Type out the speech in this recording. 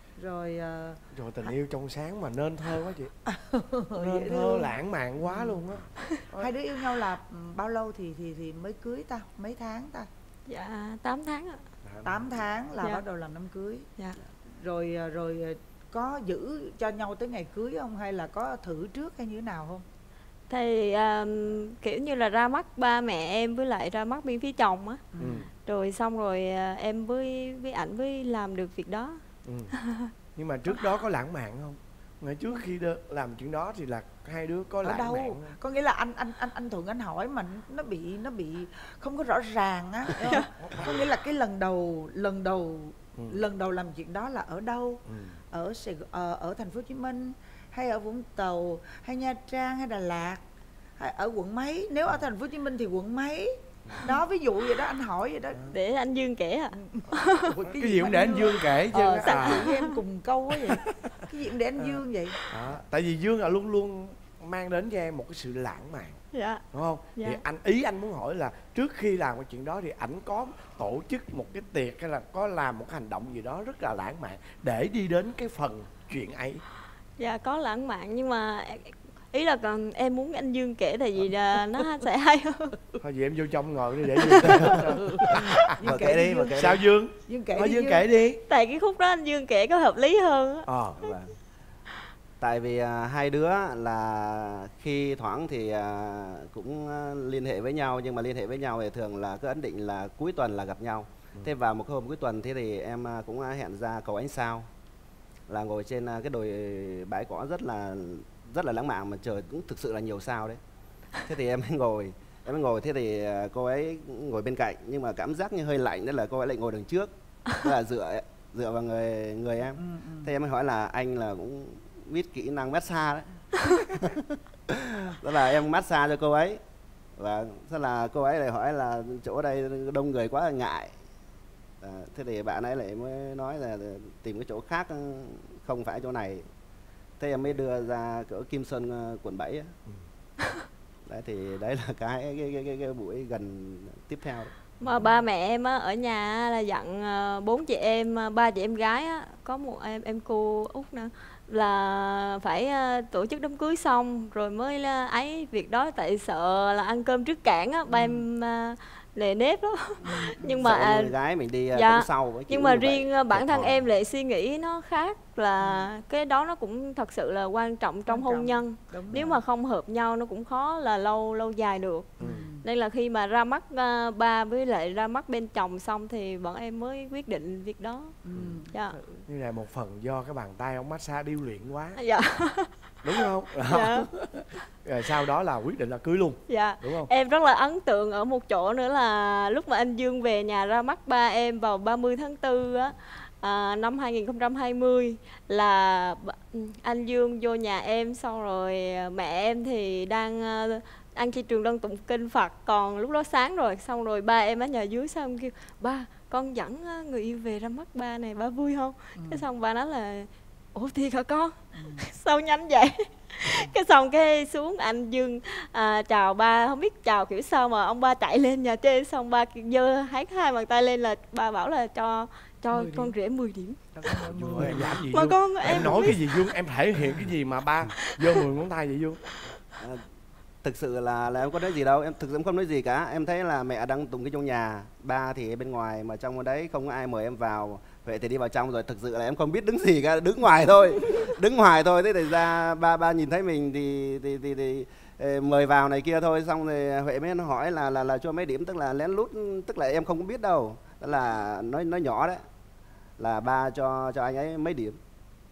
rồi à, rồi tình yêu trong sáng mà nên thơ quá chị. Dễ nên thơ lãng mạn quá luôn á. Hai đứa yêu nhau là ừ, bao lâu thì thì thì mới cưới ta? Mấy tháng ta? Dạ 8 tháng ạ. 8 tháng. là Dạ. bắt đầu làm đám cưới. Dạ. Rồi à, rồi à, có giữ cho nhau tới ngày cưới không? Hay là có thử trước hay như thế nào không? Thì um, kiểu như là ra mắt ba mẹ em với lại ra mắt bên phía chồng á. Ừ. rồi xong rồi em với với ảnh với làm được việc đó Ừ. nhưng mà trước đó có lãng mạn không ngày trước khi đơ, làm chuyện đó thì là hai đứa có lãng đâu mạn không? có nghĩa là anh anh anh anh thuận anh hỏi mà nó bị nó bị không có rõ ràng á có nghĩa là cái lần đầu lần đầu Ừ. lần đầu làm chuyện đó là ở đâu Ừ. ở Sài Gòn, ở, ở thành phố Hồ Chí Minh hay ở Vũng Tàu hay Nha Trang hay Đà Lạt hay ở quận mấy nếu ở thành phố Hồ Chí Minh thì quận mấy đó ví dụ vậy đó anh hỏi vậy đó. Để anh Dương kể ạ Ủa, cái gì cũng để anh Dương kể chứ? Ờ, sao à. chị với em cùng câu quá vậy? Cái gì cũng để anh Dương vậy? Đó. tại vì Dương là luôn luôn mang đến cho em một cái sự lãng mạn dạ. đúng không? Dạ. thì anh ý anh muốn hỏi là trước khi làm cái chuyện đó thì ảnh có tổ chức một cái tiệc hay là có làm một cái hành động gì đó rất là lãng mạn để đi đến cái phần chuyện ấy? Dạ có lãng mạn nhưng mà ý là còn em muốn anh Dương kể tại vì là nó sẽ hay hơn. Thôi vậy em vô trong ngồi đi để Dương kể Vợ kể đi, vợ kể sao. Dương? Dương kể đi, Dương Dương. kể đi. Tại cái khúc đó anh Dương kể có hợp lý hơn á. Ờ Vâng. Tại vì à, hai đứa là khi thoảng thì à, cũng à, liên hệ với nhau nhưng mà liên hệ với nhau thì thường là cứ ấn định là cuối tuần là gặp nhau. Thế vào một cái hôm cuối tuần thế thì em à, cũng à, hẹn ra cầu ánh sao. Là ngồi trên cái đồi bãi cỏ rất là rất là lãng mạn mà trời cũng thực sự là nhiều sao đấy. Thế thì em mới ngồi em mới ngồi thế thì à, cô ấy ngồi bên cạnh nhưng mà cảm giác như hơi lạnh nên là cô ấy lại ngồi đằng trước là dựa dựa vào người người em. Ừ, ừ. Thế em mới hỏi là anh là cũng biết kỹ năng massage đấy Đó là em massage cho cô ấy Và thế là cô ấy lại hỏi là chỗ đây đông người quá là ngại à, Thế thì bạn ấy lại mới nói là tìm cái chỗ khác không phải chỗ này Thế em mới đưa ra cỡ Kim Sơn ờ, quận 7 á. Đấy thì đấy là cái cái, cái, cái, cái buổi gần tiếp theo đấy. mà ba mẹ em á ở nhà là dặn ờ, bốn chị em ờ, ba chị em gái á có một em em cô út nữa là phải tổ chức đám cưới xong rồi mới là ấy việc đó tại sợ là ăn cơm trước cảng á ba em lề nếp lắm nhưng mà à, gái mình đi ờ, dạ. sau với nhưng mà như vậy. riêng ờ, bản thân em lại suy nghĩ nó khác là cái đó nó cũng thật sự là quan trọng trong Quan hôn trọng. nhân Đúng nếu rồi. mà không hợp nhau nó cũng khó là lâu lâu dài được Ừ. nên là khi mà ra mắt ờ, ba với lại ra mắt bên chồng xong thì bọn em mới quyết định việc đó Ừ. dạ như là một phần do cái bàn tay ông massage điêu luyện quá dạ đúng không? Dạ. Rồi sau đó là quyết định là cưới luôn. Dạ. Đúng không? Em rất là ấn tượng ở một chỗ nữa là lúc mà anh Dương về nhà ra mắt ba em vào 30 tháng 4 á à, năm 2020 là ừ, anh Dương vô nhà em xong rồi à, mẹ em thì đang à, ăn chay trường đang tụng kinh Phật. Còn lúc đó sáng rồi xong rồi ba em ở nhà dưới xong kêu ba con dẫn à, người yêu về ra mắt ba này ba vui không? Cái xong ba nói là ủa thiệt hả con? Sao nhanh vậy? Cái xong cái xuống anh dương à, chào ba không biết chào kiểu sao mà ông ba chạy lên nhà trên xong ba giơ hai hai bàn tay lên là ba bảo là cho cho 10 con rể 10 điểm. Ơi, làm gì Mà con- em, em nói không cái biết. gì Dương? Em thể hiện cái gì mà ba giơ 10 ngón tay vậy Dương? À, thực sự là là em có nói gì đâu. Em thực sự em không nói gì cả. Em thấy là mẹ đang tùng cái trong nhà. Ba thì bên ngoài mà trong đấy không có ai mời em vào vậy thì đi vào trong rồi thực sự là em không biết đứng gì cả đứng ngoài thôi. Đứng ngoài thôi thế thì ra ba ba nhìn thấy mình thì thì thì, thì, ờ, mời vào này kia thôi. Xong rồi huệ mới hỏi là là là cho mấy điểm tức là lén lút tức là em không có biết đâu. Tức là nói nói nhỏ đấy là ba cho cho anh ấy mấy điểm.